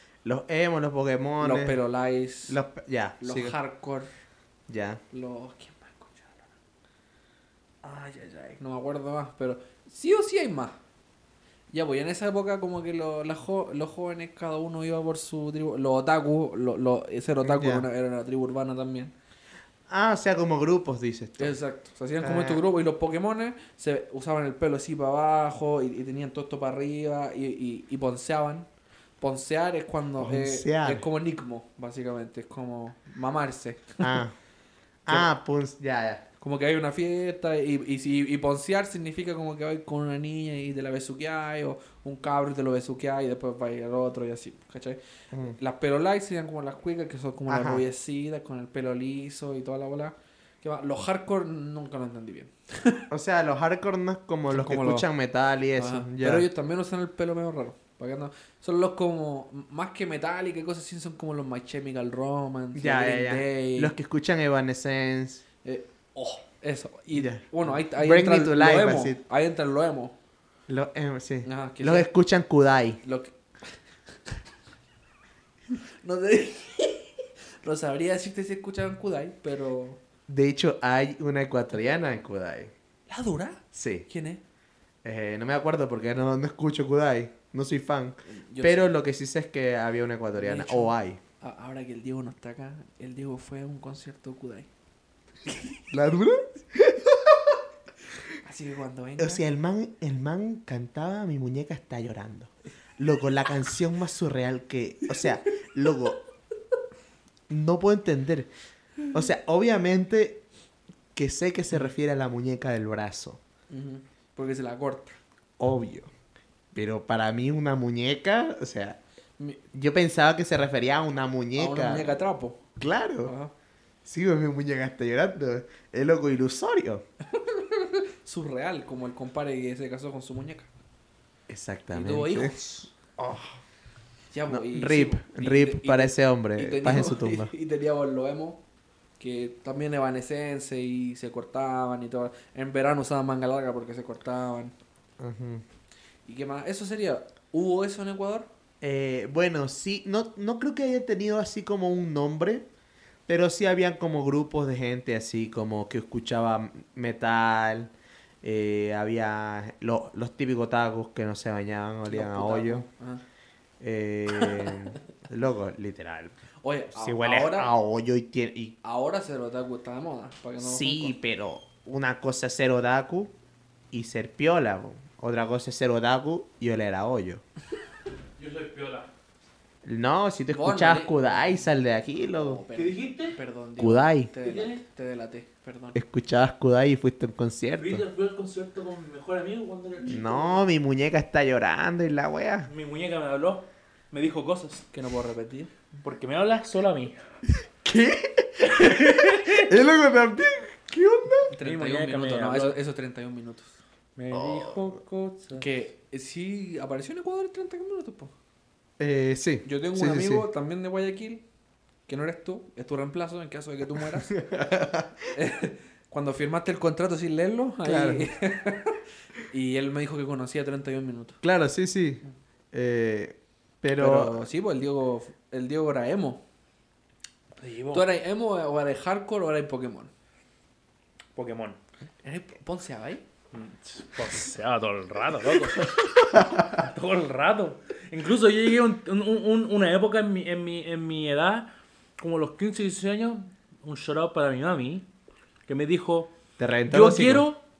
los emos, los Pokémon. los Perolais, los, ya, sí, Hardcore, ya. los... ¿Quién más escuchaba? Ay, ay, ay, no me acuerdo más, pero sí o sí hay más. Ya, pues y en esa época como que lo- las jo- los jóvenes cada uno iba por su tribu, los otaku, lo, lo- ser otaku Ya. era, una, era una tribu urbana también. Ah, o sea, como grupos, dices tú. Exacto, se hacían como Ah. estos grupos y los Pokémones se usaban el pelo así para abajo y, y tenían todo esto para arriba y, y, y ponceaban. Poncear es cuando eh, Poncear. es como nicmo, básicamente, es como mamarse. Ah. ah, pues, ya, ya. Como que hay una fiesta y, y, si- y poncear significa como que vais con una niña y te la besuqueáis o un cabro y te lo besuqueáis y después vais al otro y así, ¿cachai? Mm. Las perolites serían como las cuicas que son como las Ajá. rubiecitas con el pelo liso y toda la bola. ¿Qué más? Los hardcore nunca lo entendí bien. O sea, los hardcore no es como los como que los- escuchan metal y eso. Ajá. ya. Pero ellos también usan el pelo medio raro. ¿Para qué no? Son los como, más que metálica y cosas así, son como los My Chemical Romance, ya, Green ya, ya. Day. Los que escuchan Evanescence. eh, oh, eso. Y Ya. bueno, ahí, ahí Bring entra me el- to lo life, emo. así. Ahí entra el lo emo. Los, eh, sí. Ajá, que los sí. escuchan Kudai. Lo que- no, te- no sabría decirte si escuchaban Kudai, pero... De hecho, hay una ecuatoriana en Kudai. ¿La dura? Sí. ¿Quién es? Eh, no me acuerdo porque no, no escucho Kudai. No soy fan. Yo Pero lo que sí sé es que había una ecuatoriana. De hecho. o hay. A- Ahora que el Diego no está acá, el Diego fue a un concierto de Kudai. ¿La dura? Así que cuando venga... O sea, el man, el man cantaba Mi muñeca está llorando. Loco, la canción más surreal que... O sea, loco, no puedo entender. O sea, obviamente que sé que se refiere a la muñeca del brazo. Ujú, Porque se la corta. Obvio. Pero para mí una muñeca, o sea, Mi- yo pensaba que se refería a una A Ah. muñeca. una muñeca trapo. Claro. Ajá. Sí, pues mi muñeca está llorando. Es loco ilusorio. Surreal, como el compadre que se casó con su muñeca. Y Exactamente. tuvo hijos. Ya, No, pues, y- rip, sí, pues, y rip te- y para te- ese y hombre. Paz en teníamos- su tumba. Y, teníamos los emo, que también evanescense y se cortaban y todo. En verano usaban manga larga porque se cortaban. Ujú. ¿Y qué más? Eso sería. ¿Hubo eso en Ecuador? Eh, bueno, sí, no, no creo que haya tenido así como un nombre, pero sí habían como grupos de gente así como que escuchaba metal, eh, había lo- los típicos tacos que no se bañaban, olían Los Ah. a putacos. hoyo. Ajá. Eh, loco, literal. Oye, a- Si huele ahora, a hoyo y tiene... y- ahora se lo está de moda. Para que no sí, pero una cosa es ser otaku y ser piola, po. otra cosa es ser otaku y oler a hoyo. Yo soy piola. No, si te Vos no escuchabas le- Kudai, sal de aquí, loco. No, ¿Qué dijiste? Perdón, Diego. Kudai. Te delaté, te delaté, perdón. Escuchabas Kudai y fuiste a un concierto. Fui al concierto con mi mejor amigo cuando era chico. No, mi muñeca está llorando y la wea. Mi muñeca me habló, me dijo cosas. Que no puedo repetir. Porque me habla solo a mí. ¿Es lo que también? ¿Qué onda? 31 muñeca me minutos, no, habló. Ah. eso, esos 31 minutos. Me dijo cosas. Que eh, sí apareció en Ecuador en 31 minutos, po. Eh, sí. Yo tengo Sí, un sí, amigo sí. también de Guayaquil, que no eres tú, es tu reemplazo en caso de que tú mueras. Cuando firmaste el contrato sin leerlo, ahí... y él me dijo que conocía 31 minutos. Claro, sí, sí. Eh, Pero, pero... sí, pues el Diego, el Diego era emo. ¿Tú Tú eres eras emo o eras hardcore o eras Pokémon? Pokémon. ¿Eres Ponce Abay? Mm, Poseaba pues, todo el rato, loco. todo el rato. Incluso yo llegué a un- un- un- una época en mi, en, mi, en mi edad, como los 15, 16 años, un shoutout para mi mami, que me dijo, Te reventó el yo hocico. quiero